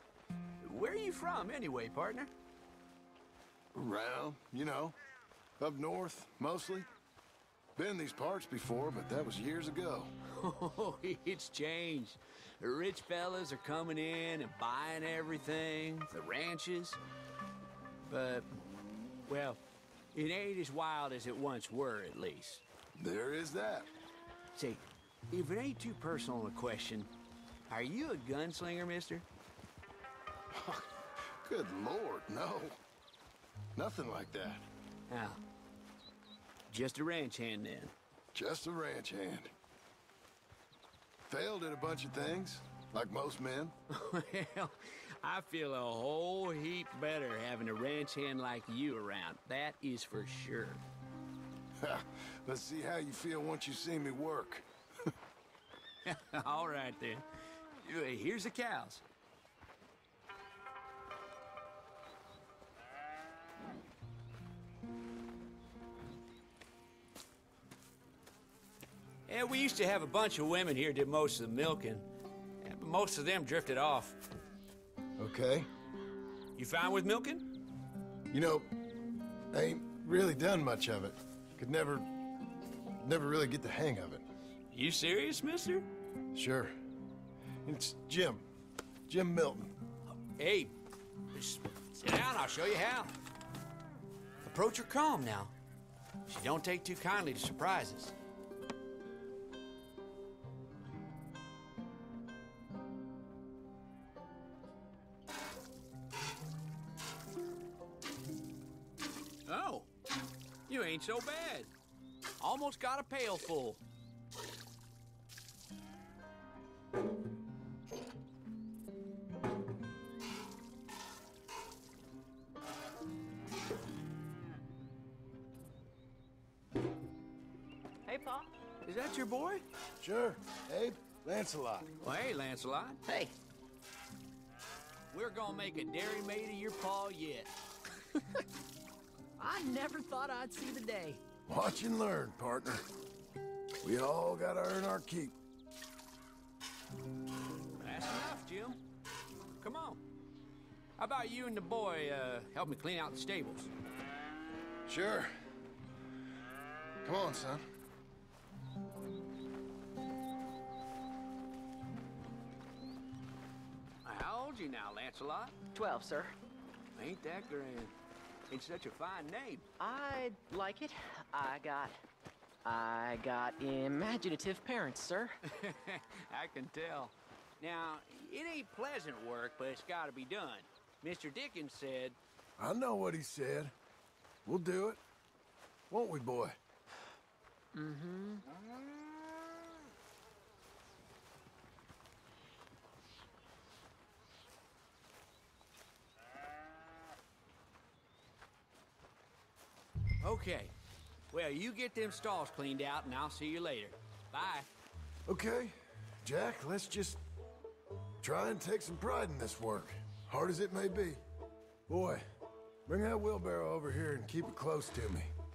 Where are you from, anyway, partner? Around, you know. Up north, mostly. Been in these parts before, but that was years ago. Oh, it's changed. The rich fellas are coming in and buying everything, the ranches. But, well, it ain't as wild as it once were, at least. There is that. Say, if it ain't too personal a question, are you a gunslinger, mister? Good lord, no. Nothing like that. Now, just a ranch hand then. Just a ranch hand. Failed at a bunch of things, like most men. well, I feel a whole heap better having a ranch hand like you around. That is for sure. Let's see how you feel once you see me work. All right, then. Uh, Here's the cows. Yeah, we used to have a bunch of women here did most of the milking. Yeah, but most of them drifted off. Okay. You fine with milking? You know, I ain't really done much of it. Could never, never really get the hang of it. You serious, mister? Sure. It's Jim. Jim Milton. Hey, just sit down, I'll show you how. Approach her calm now. She don't take too kindly to surprises. So bad. Almost got a pail full. Hey, Pa. Is that your boy? Sure. Abe, Lancelot. Well, hey, Lancelot. Hey. We're gonna make a dairy maid of your paw yet. I never thought I'd see the day. Watch and learn, partner. We all gotta earn our keep. That's enough, Jim. Come on. How about you and the boy uh, help me clean out the stables? Sure. Come on, son. How old you now, Lancelot? Twelve, sir. Ain't that grand? It's such a fine name. I like it. I got. I got imaginative parents, sir. I can tell. Now, it ain't pleasant work, but it's gotta be done. Mr. Dickens said, I know what he said. We'll do it. Won't we, boy? Mm-hmm. Okay. Well, you get them stalls cleaned out, and I'll see you later. Bye. Okay. Jack, let's just try and take some pride in this work, hard as it may be. Boy, bring that wheelbarrow over here and keep it close to me.